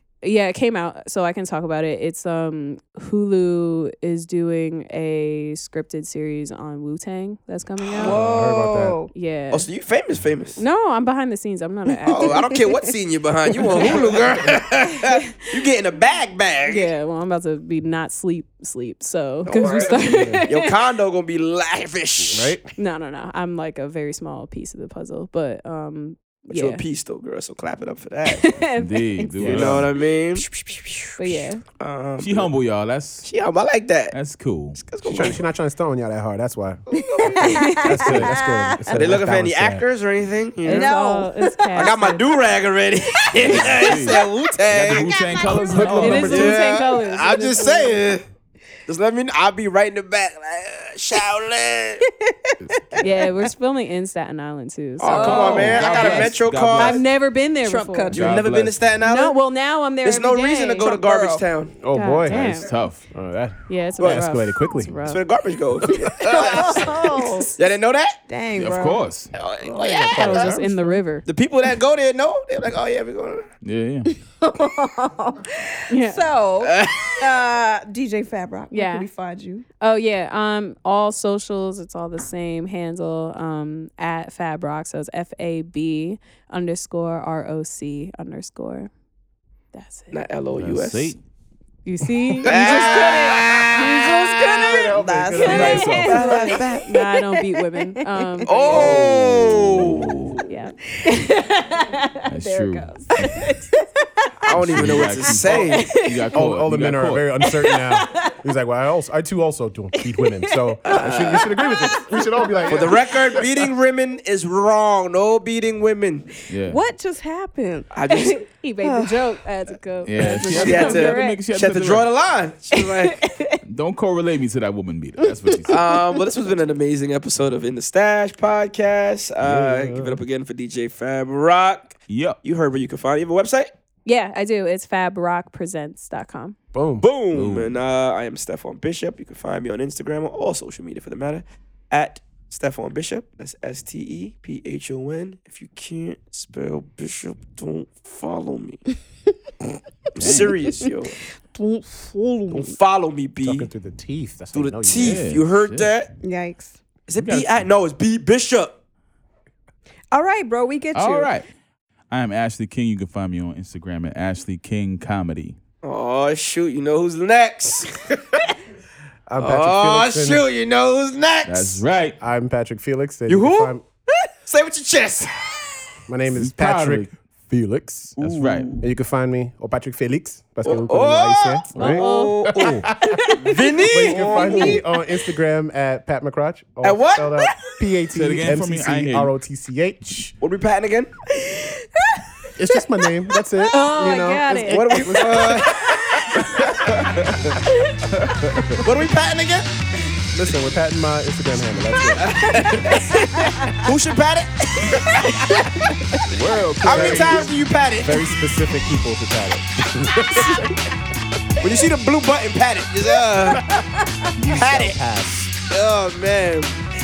yeah, it came out, so I can talk about it. It's um Hulu is doing a scripted series on Wu Tang that's coming out. heard about that. Yeah. oh, so you famous, famous. no, I'm behind the scenes. I'm not an actor. Oh, I don't care what scene you're behind. You on Hulu, girl. you getting a bag bag. Yeah, well, I'm about to be not sleep sleep. So because we started. Your condo gonna be lavish, Right? No, no, no. I'm like a very small piece of the puzzle, but um, But you're yeah. a piece though, girl. So clap it up for that. Indeed. do You it know up. what I mean? But yeah, Um, She humble, y'all. That's she humble. I like that. that's cool. Let's go. She's not trying to stone y'all that hard. That's why. that's good. That's good. That's Are they looking for any actors or anything? You know? it's No. all- it's I cast. got my do rag already. it's Wu Got the Tang. Wu-Tang colors and all. It is the same colors. I'm It is just the- saying. Just let me. Know. I'll be right in the back. Like, uh, Shaolin. Yeah, we're filming in Staten Island too. So Oh, come on, man. I God got a bless. Metro God card. I've never been there Trump before. country. You've God never been to bless. Staten Island? No, well now I'm there. There's every no reason day. to go to Garbage Town. Oh God boy. damn. It's tough. Oh, that Yeah, it's Well, rough. escalated quickly. It's rough. That's where the garbage goes. Y'all didn't know that? Oh. Dang, of bro. course. Oh, yeah. I was just in the river. The people that go there know. They're like, oh, yeah, we're going. Yeah, yeah. Yeah. So, uh, DJ Fabrock, where Yeah. can we find you? Oh yeah. Um, all socials, it's all the same handle. Um, at Fab Rock, so it's F A B underscore R O C underscore. That's it. Not L O U That's S. it. You see, you just Ah. Ah, couldn't. You just couldn't. Nice one. nah, I don't beat women. Um, Oh. yeah. That's true. I don't even know what to say. You got All, caught. all the You men got are caught. very uncertain now. He's like, well, I also, I too also don't beat women, so I should, we should agree with this. We should all be like, For the record, beating women is wrong. No beating women. Yeah. What just happened? I just He made the joke. I had to go. Yeah, she had she had to, to- make- she had she had to to draw the direct. line. She was like, Don't correlate me to that woman beater. That's what she said. um, well, this has been an amazing episode of In the Stash podcast. Uh, Give it up again for DJ Fab Rock. yep. You heard where you can find it. You have a website? Yeah, I do. It's fabrockpresents.com. boom. Boom. And uh, I am Stefan Bishop. You can find me on Instagram or all social media for the matter at Stefan Bishop. That's S T E P H O N. If you can't spell Bishop, don't follow me. I'm serious, yo. Don't fool Don't follow me, B. Talking Oh, through the teeth. That's how Through you the know you teeth. did. You heard that? Yikes. Is it B I? No, it's B Bishop. All right, bro, we get you. All right. I am Ashley King. You can find me on Instagram at Ashley King Comedy. Oh shoot, you know who's next. I'm Patrick oh Felix. and shoot, you know who's next. That's right. I'm Patrick Felix. And You can who? find- Say with your chest. my name is Patrick. Patrick Felix. That's right. And you can find me, or Patrick Felix, parce que vous oh, connaissez, right? Oh, oh. You Vinny. can find me on Instagram at Pat McCrotch. all At what? spelled out it again for me. I hear you. P-A-T-M-C-C-R-O-T-C-H. What are we patting again? It's just my name. That's it. Oh, I got it's- it. What are we? Uh, what are we patting again? Listen, we're patting my Instagram handle. That's it. Who should pat it? World. How many times do you pat it? Very specific people to pat it. When you see the blue button, pat it. Just, uh, pat it. Oh man.